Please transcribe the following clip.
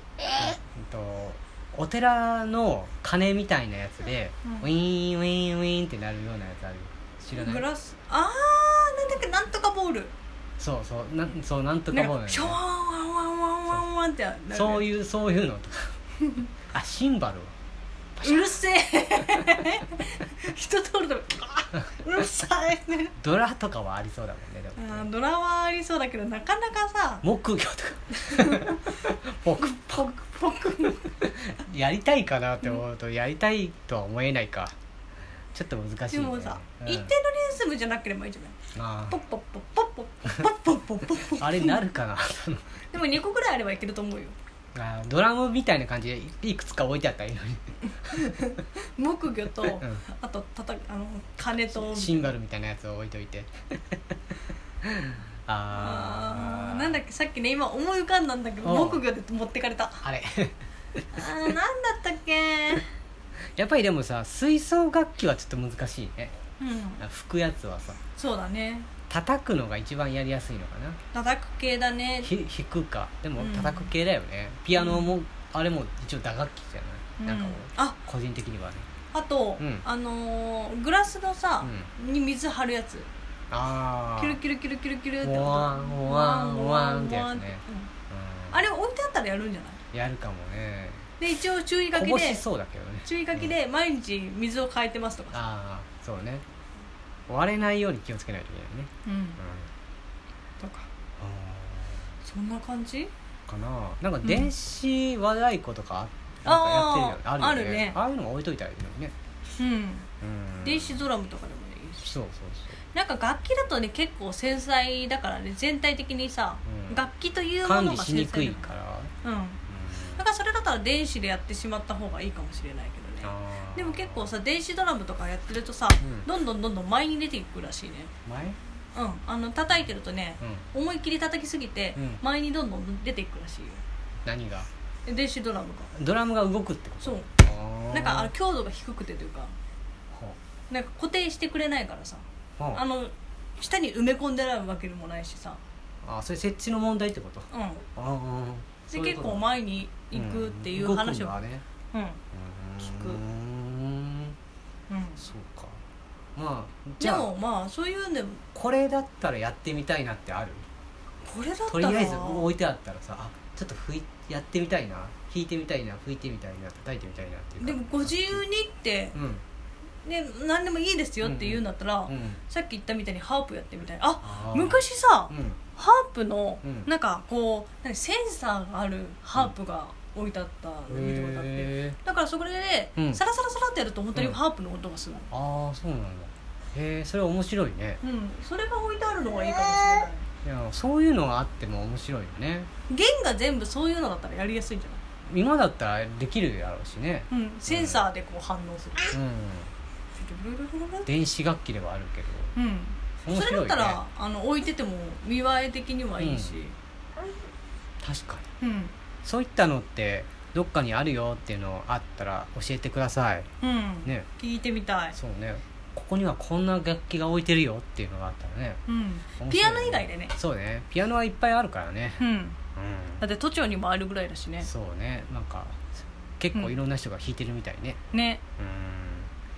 えっと、お寺の鐘みたいなやつで、うんウィーンウィーンウィーンってなるようなやつある知らグないラスああなんだっけなんとかボールそうそうなんそうなんとかなんもうかショワンワンワンワンワンワンってなるそういうそういうの とかあシンバルうるせえ 人通るとあうるさいねドラとかはありそうだもんねであもねードラはありそうだけどなかなかさ木魚とか ポクポクポクやりたいかなって思うとやりたいとは思えないかちょっと難しいでねもさ、うん一定のリズムじゃなければいいじゃないあポッポッポッポッポッポッポッポッポッポッーあれなるかな そのでも2個ぐらいあればいけると思うよあードラムみたいな感じでいいくつか置いてあったらいいのに木魚と、んあとたたあの鐘とシンバルみたいなやつを置いとい てあああーなんだっけさっきね今思い浮かんだんだけどおう木魚で持ってかれたああれ ーなんだったっけやっぱりでもさ吹奏楽器はちょっと難しいねうん吹くやつはさそうだね叩くのが一番やりやすいのかな叩く系だねひ弾くかでもうん叩く系だよね、ピアノも、あれも一応打楽器じゃない、なんかもううんあ個人的にはねあと、うんあのーグラスのさ、に水張るやつああキュルキュルキュルキュルキュルってウワンウワンウワンってやつねウワンウうんワンってうんあれ置いてあったらやるんじゃないやるかもねで一応注意書こきぼでしそうだけどね注意書きで毎日水を変えてますとか、ああそうね割れないように気をつけないといけないねうん、うとかんあそんな感ーじかななんか電子和太鼓とか,、んなんかやってるよあーあるよねあるねああいうのが置いといたらいいのにねうんうん電子ドラムとかでもねいいしそうそうそうなんか楽器だとね結構繊細だからね全体的にさ、うん楽器というも管の理がし繊にく細いだかから、らうんだからそれだったら電子でやってしまった方がいいかもしれないけどねあーでも結構さ電子ドラムとかやってるとさ、うんどんどんどんどん前に出ていくらしいね前うんうんあの叩いてるとね、思いっきり叩きすぎてうん前にどんどん出ていくらしいよ何がで電子ドラムがドラムが動くってことそうあーなんかあの強度が低くてというかほうなんか固定してくれないからさほうあの下に埋め込んでないわけでもないしさあそれ設置の問題ってことうんでああそういう結こと構前に行くっていう話ん動くんをだねうん聞聞くうんそうかまあじでゃもあまあそういうのでもこれだったらやってみたいなってあるこれだったらとりあえず置いてあったらさあちょっと吹いやってみたいな弾いてみたいな吹いてみたいな叩いてみたいなっていうかでもご自由にってうんね何でもいいですよって言うんだったら、うんさっき言ったみたいにハープやってみたいああー昔さ、うんハープのうんなんかこう何センサーがあるハープが置いてあったの見たことあってへえだからそこでうんサラサラサラってやると本当にうんハープの音がするああそうなんだへえそれ面白いねうん、それが置いてあるのがいいかもしれないいやそういうのがあっても面白いよね弦が全部そういうのだったらやりやすいんじゃ今だったらできるやろうしねない、うん、センサーでこう反応するうんブルブルブルブル電子楽器ではあるけどうん、面それ白だいっねたらあの置いてても見栄え的にはいいし確かにうんそういったのってどっかにあるよっていうのあったら教えてくださいうん、ね聞いてみたい、そうねここにはこんな楽器が置いてるよっていうのがあったらねうん面白いね、ピアノ以外でね、そうねピアノはいっぱいあるからねうん、うだって都庁にもあるぐらいだしねんそうねなんか結構いろんな人が弾いてるみたいねね